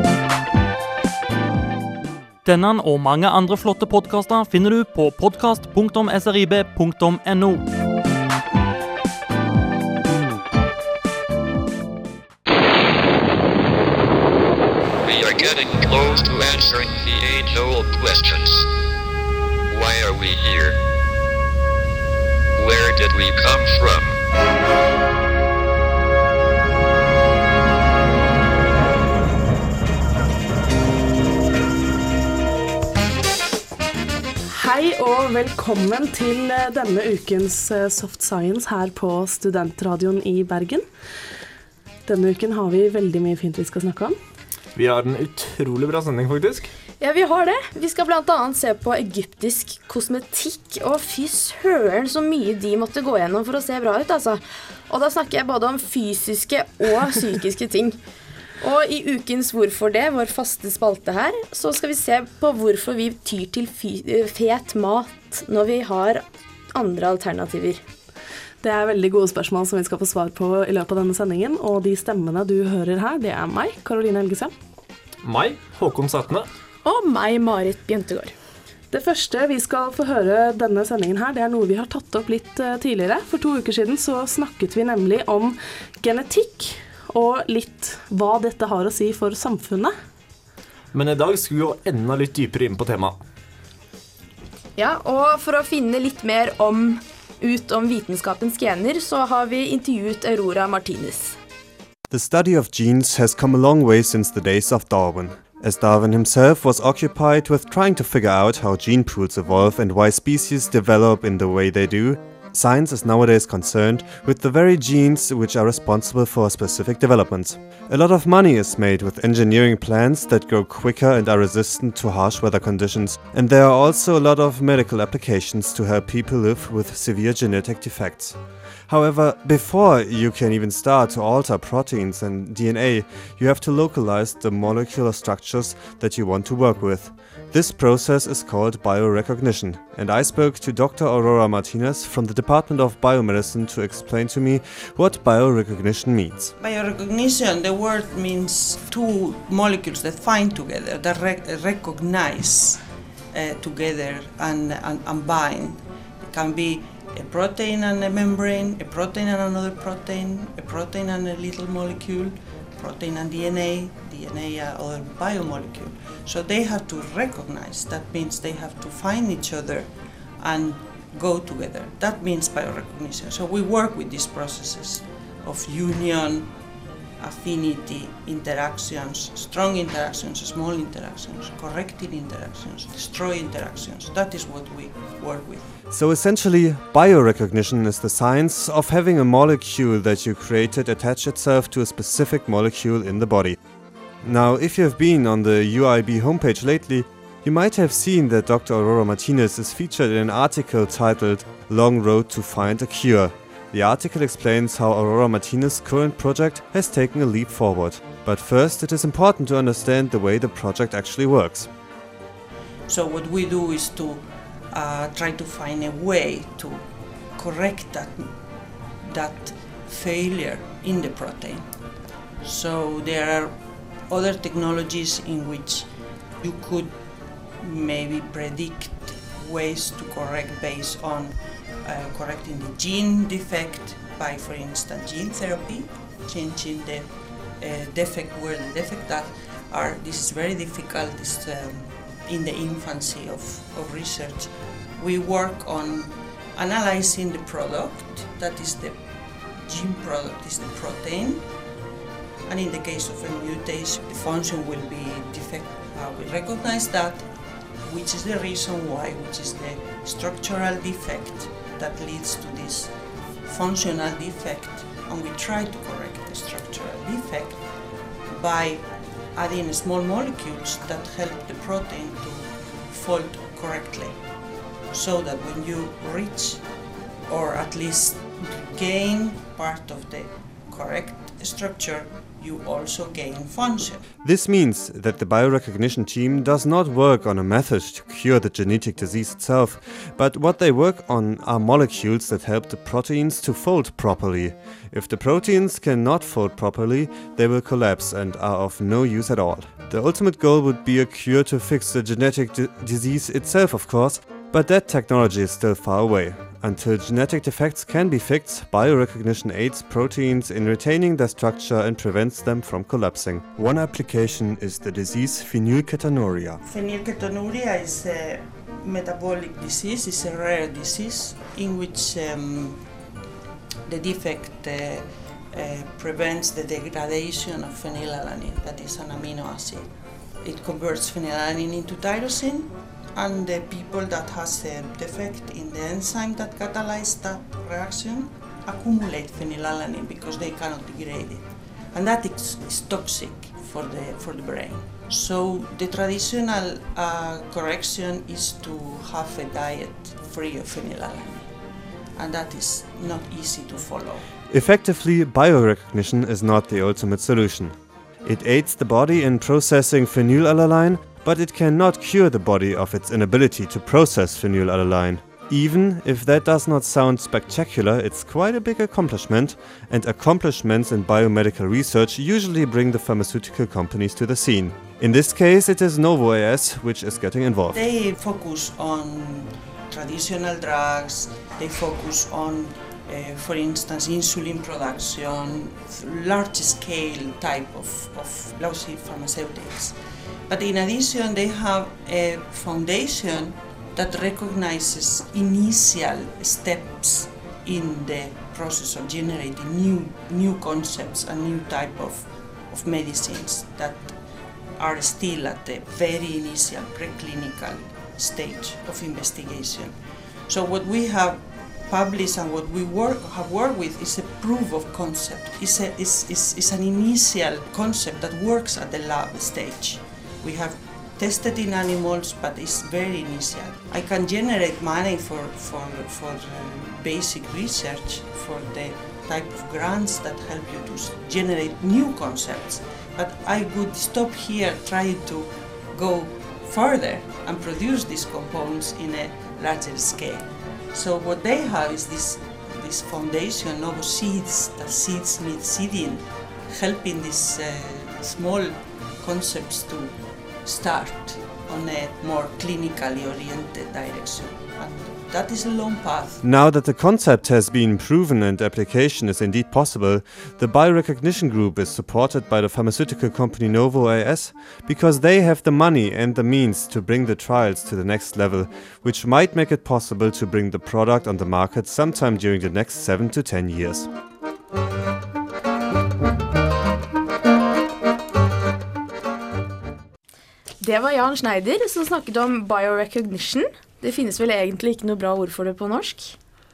Denne og mange andre flotte podkaster finner du på podkast.srib.no. We are getting close to answering the age-old questions. Why are we here? We come from? Hei og velkommen til eh, denne ukens eh, Soft Science her på Studentradioen i Bergen. Denne uken har vi veldig mye fint vi skal snakke om. Vi har en utrolig bra sending, faktisk. Ja, vi har det. Vi skal bl.a. se på egyptisk kosmetikk. Og fy søren så mye de måtte gå gjennom for å se bra ut, altså. Og da snakker jeg både om fysiske og psykiske ting. Og i ukens Hvorfor det, vår faste spalte her, så skal vi se på hvorfor vi tyr til fy fet mat når vi har andre alternativer. Det er veldig gode spørsmål som vi skal få svar på i løpet av denne sendingen. Og de stemmene du hører her, det er meg, Karoline Elgesen. Meg, Håkon Sætne. Og meg, Marit Bjøntegård. Det første vi skal få høre denne sendingen her, det er noe vi har tatt opp litt eh, tidligere. For to uker siden så snakket vi nemlig om genetikk, og litt hva dette har å si for samfunnet. Men i dag skal vi gå enda litt dypere inn på temaet. Ja, og for å finne litt mer om, ut om vitenskapens gener, så har vi intervjuet Aurora Martinez. The study of genes has come a long way since the days of Darwin, as Darwin himself was occupied with trying to figure out how gene pools evolve and why species develop in the way they do. Science is nowadays concerned with the very genes which are responsible for specific developments. A lot of money is made with engineering plants that grow quicker and are resistant to harsh weather conditions, and there are also a lot of medical applications to help people live with severe genetic defects. However, before you can even start to alter proteins and DNA, you have to localize the molecular structures that you want to work with. This process is called biorecognition, and I spoke to Dr. Aurora Martinez from the Department of Biomedicine to explain to me what biorecognition means. Biorecognition, the word means two molecules that find together, that rec- recognize uh, together and, and, and bind. It can be a protein and a membrane, a protein and another protein, a protein and a little molecule, protein and DNA, DNA and other biomolecule. So they have to recognize, that means they have to find each other and go together. That means biorecognition. So we work with these processes of union, affinity, interactions, strong interactions, small interactions, corrective interactions, destroy interactions. That is what we work with. So essentially, biorecognition is the science of having a molecule that you created attach itself to a specific molecule in the body. Now, if you have been on the UIB homepage lately, you might have seen that Dr. Aurora Martinez is featured in an article titled Long Road to Find a Cure. The article explains how Aurora Martinez's current project has taken a leap forward. But first, it is important to understand the way the project actually works. So what we do is to uh, try to find a way to correct that that failure in the protein. So there are other technologies in which you could maybe predict ways to correct based on uh, correcting the gene defect by, for instance, gene therapy, changing the uh, defect where the defect that are. This is very difficult. It's, um, in the infancy of, of research. We work on analyzing the product, that is the gene product, is the protein. And in the case of a mutation, the function will be defect. Uh, we recognize that, which is the reason why, which is the structural defect that leads to this functional defect. And we try to correct the structural defect by adding small molecules that help the protein to fold correctly so that when you reach or at least gain part of the correct structure you also gain function. This means that the biorecognition team does not work on a method to cure the genetic disease itself, but what they work on are molecules that help the proteins to fold properly. If the proteins cannot fold properly, they will collapse and are of no use at all. The ultimate goal would be a cure to fix the genetic di- disease itself, of course, but that technology is still far away. Until genetic defects can be fixed, biorecognition aids proteins in retaining their structure and prevents them from collapsing. One application is the disease phenylketonuria. Phenylketonuria is a metabolic disease, it's a rare disease in which um, the defect uh, uh, prevents the degradation of phenylalanine, that is an amino acid. It converts phenylalanine into tyrosine, and the people that has a defect in the enzyme that catalyzes that reaction accumulate phenylalanine because they cannot degrade it, and that is, is toxic for the for the brain. So the traditional uh, correction is to have a diet free of phenylalanine, and that is not easy to follow. Effectively, biorecognition is not the ultimate solution. It aids the body in processing phenylalanine, but it cannot cure the body of its inability to process phenylalanine. Even if that does not sound spectacular, it's quite a big accomplishment, and accomplishments in biomedical research usually bring the pharmaceutical companies to the scene. In this case, it is Novo AS which is getting involved. They focus on traditional drugs, they focus on, uh, for instance, insulin production, large scale type of, of lousy pharmaceutics. But in addition, they have a foundation that recognizes initial steps in the process of generating new, new concepts and new type of, of medicines that are still at the very initial preclinical stage of investigation. So what we have published and what we work, have worked with is a proof of concept. It's, a, it's, it's, it's an initial concept that works at the lab stage. We have tested in animals, but it's very initial. I can generate money for, for, for uh, basic research, for the type of grants that help you to generate new concepts. But I would stop here trying to go further and produce these compounds in a larger scale. So what they have is this, this foundation of seeds, that seeds need seeding, helping these uh, small concepts to start on a more clinically oriented direction. And that is a long path. Now that the concept has been proven and application is indeed possible, the biorecognition group is supported by the pharmaceutical company Novo AS because they have the money and the means to bring the trials to the next level, which might make it possible to bring the product on the market sometime during the next 7 to 10 years. Det var Jan Schneider som snakket om biorecognition. Det finnes vel egentlig ikke noe bra ord for det på norsk.